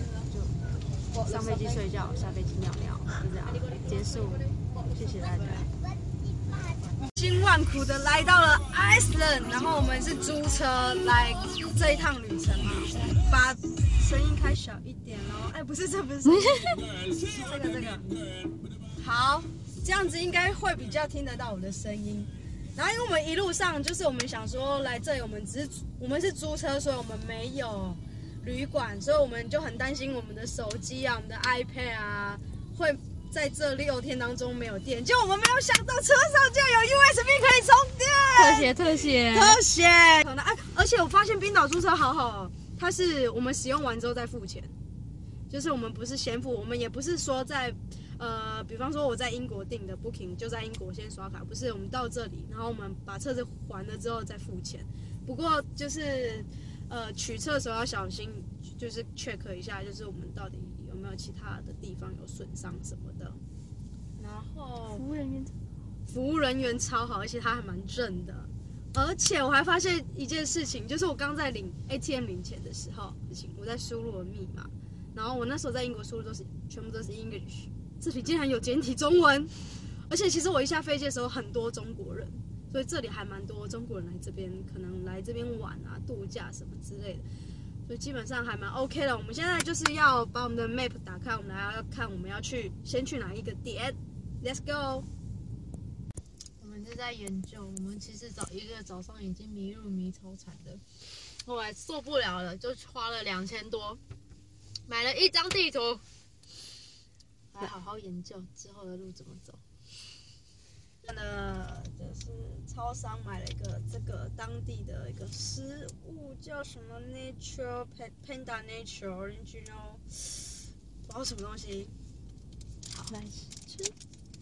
就上飞机睡觉，下飞机尿尿，就这样结束。谢谢大家。辛万苦的来到了 Iceland，然后我们是租车来这一趟旅程嘛，把声音开小一点喽。哎，不是这不是，是 这个这个。好，这样子应该会比较听得到我的声音。然后因为我们一路上就是我们想说来这里，我们只是我们是租车，所以我们没有旅馆，所以我们就很担心我们的手机啊、我们的 iPad 啊会在这六天当中没有电。就我们没有想到车上竟然有 USB 可以充电，特写特写，特写。可能哎，而且我发现冰岛租车好好哦，它是我们使用完之后再付钱，就是我们不是先付，我们也不是说在。呃，比方说我在英国订的 Booking 就在英国先刷卡，不是我们到这里，然后我们把车子还了之后再付钱。不过就是呃取车的时候要小心，就是 check 一下，就是我们到底有没有其他的地方有损伤什么的。然后服务人员服务人员超好，而且他还蛮正的。而且我还发现一件事情，就是我刚在领 ATM 领钱的时候，我在输入了密码，然后我那时候在英国输入都是全部都是 English。这里竟然有简体中文，而且其实我一下飞机的时候很多中国人，所以这里还蛮多中国人来这边，可能来这边玩啊、度假什么之类的，所以基本上还蛮 OK 的。我们现在就是要把我们的 map 打开，我们来要看我们要去先去哪一个点，Let's go。我们是在研究，我们其实早一个早上已经迷路迷超惨的，后来受不了了，就花了两千多，买了一张地图，来好好研究之后的路怎么走。呢，就是超商买了一个这个当地的一个食物，叫什么 Nature Panda Nature Original，不知道什么东西。好，来吃，